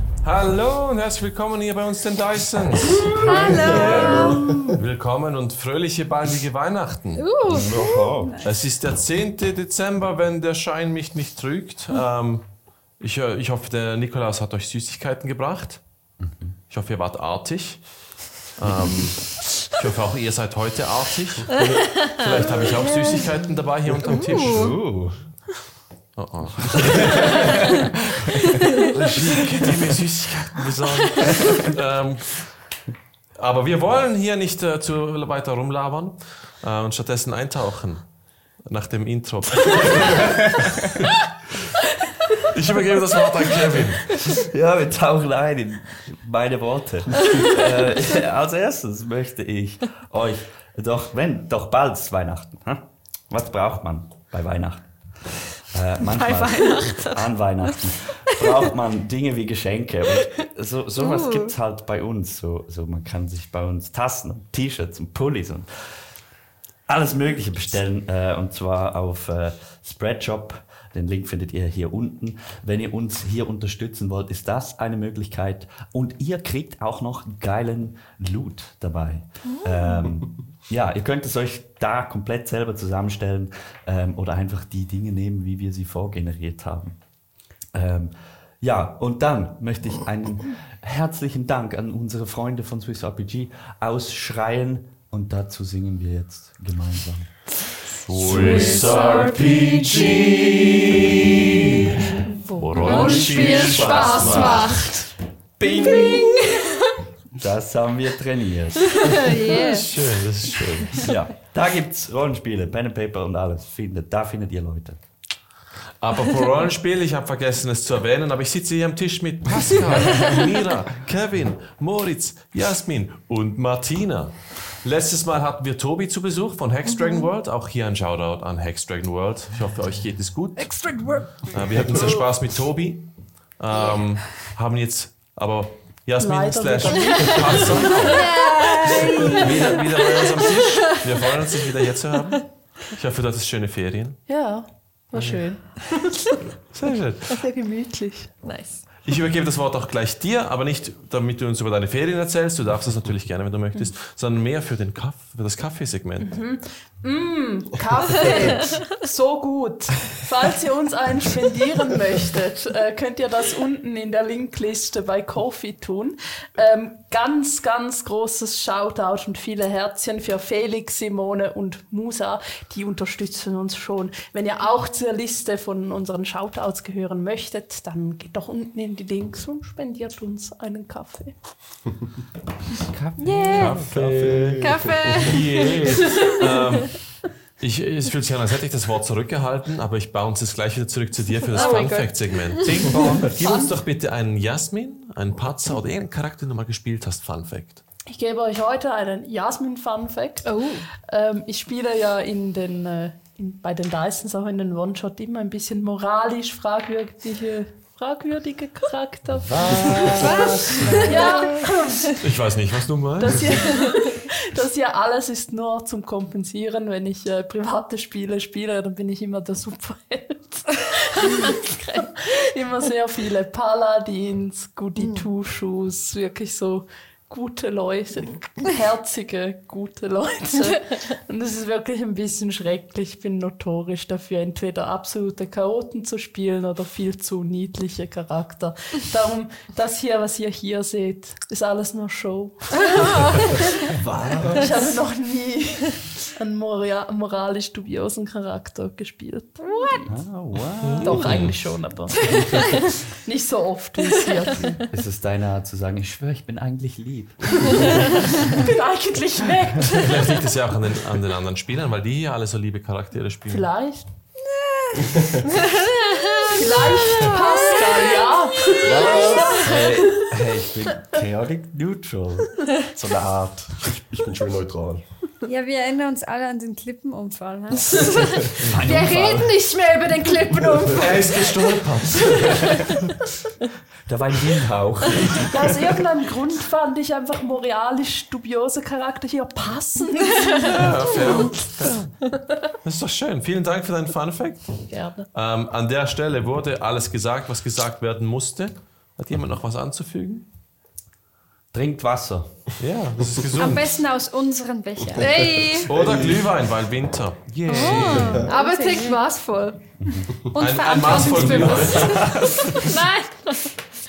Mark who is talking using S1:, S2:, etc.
S1: Hallo und herzlich willkommen hier bei uns den Dysons. Hallo. Willkommen und fröhliche baldige Weihnachten.
S2: Uh.
S3: Oho.
S1: Es ist der 10. Dezember, wenn der Schein mich nicht trügt. Ähm, ich, äh, ich hoffe, der Nikolaus hat euch Süßigkeiten gebracht. Ich hoffe, ihr wart artig. Ähm, ich hoffe, auch ihr seid heute artig. Vielleicht habe ich auch Süßigkeiten dabei hier unterm Tisch.
S3: Uh.
S1: Oh oh. Könnt ihr mir Süßigkeiten besorgen? ähm, aber wir wollen hier nicht äh, zu weiter rumlabern äh, und stattdessen eintauchen. Nach dem Intro. ich übergebe das Wort an Kevin.
S3: Ja, wir tauchen ein in meine Worte. äh, als erstes möchte ich euch, doch wenn, doch bald ist Weihnachten. Hm? Was braucht man bei Weihnachten? Äh, manchmal an Weihnachten braucht man Dinge wie Geschenke. Und so sowas gibt's halt bei uns. So, so man kann sich bei uns Tassen, und T-Shirts und Pullis und alles Mögliche bestellen. Äh, und zwar auf äh, Spreadshop. Den Link findet ihr hier unten. Wenn ihr uns hier unterstützen wollt, ist das eine Möglichkeit. Und ihr kriegt auch noch geilen Loot dabei. Ähm, ja, ihr könnt es euch da komplett selber zusammenstellen ähm, oder einfach die Dinge nehmen, wie wir sie vorgeneriert haben. Ähm, ja, und dann möchte ich einen herzlichen Dank an unsere Freunde von Swiss RPG ausschreien und dazu singen wir jetzt gemeinsam.
S4: Swiss
S3: RPG,
S4: Rollenspiel Spaß macht.
S3: Bing. Das haben wir trainiert.
S4: Yeah.
S1: Schön, das ist schön.
S3: Ja, da gibt's Rollenspiele, Pen and Paper und alles. Findet, da findet ihr Leute.
S1: Aber pro Rollenspiel, ich habe vergessen es zu erwähnen, aber ich sitze hier am Tisch mit Pascal, Mira, Kevin, Moritz, Jasmin und Martina. Letztes Mal hatten wir Tobi zu Besuch von Hex Dragon World. Auch hier ein Shoutout an Hex Dragon World. Ich hoffe, euch geht es gut. Hex Dragon World. Äh, wir hatten sehr Spaß mit Tobi. Ähm, haben jetzt aber Jasmin slash Pascal wieder, wieder bei uns am Tisch. Wir freuen uns, dich wieder hier zu haben. Ich hoffe, du hattest schöne Ferien.
S5: Ja, war schön.
S1: Sehr schön.
S5: War sehr gemütlich.
S4: Nice.
S1: Ich übergebe das Wort auch gleich dir, aber nicht, damit du uns über deine Ferien erzählst. Du darfst das natürlich gerne, wenn du möchtest, sondern mehr für, den Kaff, für das Kaffeesegment.
S5: Kaffee, so gut. Falls ihr uns einen spendieren möchtet, äh, könnt ihr das unten in der Linkliste bei Kofi tun. Ähm, ganz, ganz großes Shoutout und viele Herzchen für Felix, Simone und Musa. Die unterstützen uns schon. Wenn ihr auch zur Liste von unseren Shoutouts gehören möchtet, dann geht doch unten in die Links und spendiert uns einen Kaffee.
S1: Kaffee.
S4: Kaffee.
S1: Yeah. ähm, ich, es fühlt sich an, als hätte ich das Wort zurückgehalten, aber ich bounce es gleich wieder zurück zu dir für das
S5: Oh mein
S1: Fun Fact Segment. Ding Dong. Gib uns doch bitte einen Jasmin, einen Patzer oder irgendeinen Charakter, den du mal gespielt hast, Fun Fact.
S5: Ich gebe euch heute einen Jasmin-Fun-Fact.
S4: Oh.
S5: Ähm, ich spiele ja in den, äh, in, bei den Dysons auch in den One-Shot immer ein bisschen moralisch fragwürdige, fragwürdige Charakter. Was? ja,
S1: Ich weiß nicht, was du meinst.
S5: das hier, das hier alles ist nur zum Kompensieren. Wenn ich äh, private Spiele spiele, dann bin ich immer der Superheld. immer sehr viele Paladins, Goody Two-Shoes, wirklich so gute Leute, herzige, gute Leute. Und es ist wirklich ein bisschen schrecklich. Ich bin notorisch dafür, entweder absolute Chaoten zu spielen oder viel zu niedliche Charakter. Darum, das hier, was ihr hier seht, ist alles nur Show. Ich habe noch nie einen moria- moralisch dubiosen Charakter gespielt.
S3: Ah, wow.
S5: Doch,
S6: Mhm.
S5: eigentlich schon, aber nicht so oft wie es hier. Ich
S3: Ist es deine Art zu sagen, ich schwöre, ich bin eigentlich lieb?
S5: bin eigentlich nett.
S1: Vielleicht liegt es ja auch an den, an den anderen Spielern, weil die hier alle so liebe Charaktere spielen.
S5: Vielleicht. Vielleicht Pascal, ja.
S3: Was? Hey, hey, ich bin chaotic neutral. So eine Art.
S6: Ich bin schön neutral.
S2: Ja, wir erinnern uns alle an den Klippenunfall. Ne?
S4: Wir reden nicht mehr über den Klippenunfall.
S1: Er ist gestolpert.
S3: Da war ein Windhauch.
S5: Aus irgendeinem Grund fand ich einfach moralisch dubiose Charakter hier passend.
S1: Ja, fair. Das ist doch schön. Vielen Dank für deinen Fun Fact.
S5: Gerne.
S1: Ähm, an der Stelle wurde alles gesagt, was gesagt werden musste. Hat jemand noch was anzufügen?
S3: Trinkt Wasser.
S1: Ja, das ist
S2: Am
S1: gesund.
S2: besten aus unseren Bechern.
S4: Hey,
S1: Oder Glühwein, weil Winter.
S4: aber trinkt maßvoll.
S2: Und
S1: Ein, ein Maß voll Glühwein.
S2: verantwortungsbewusst.
S4: Nein,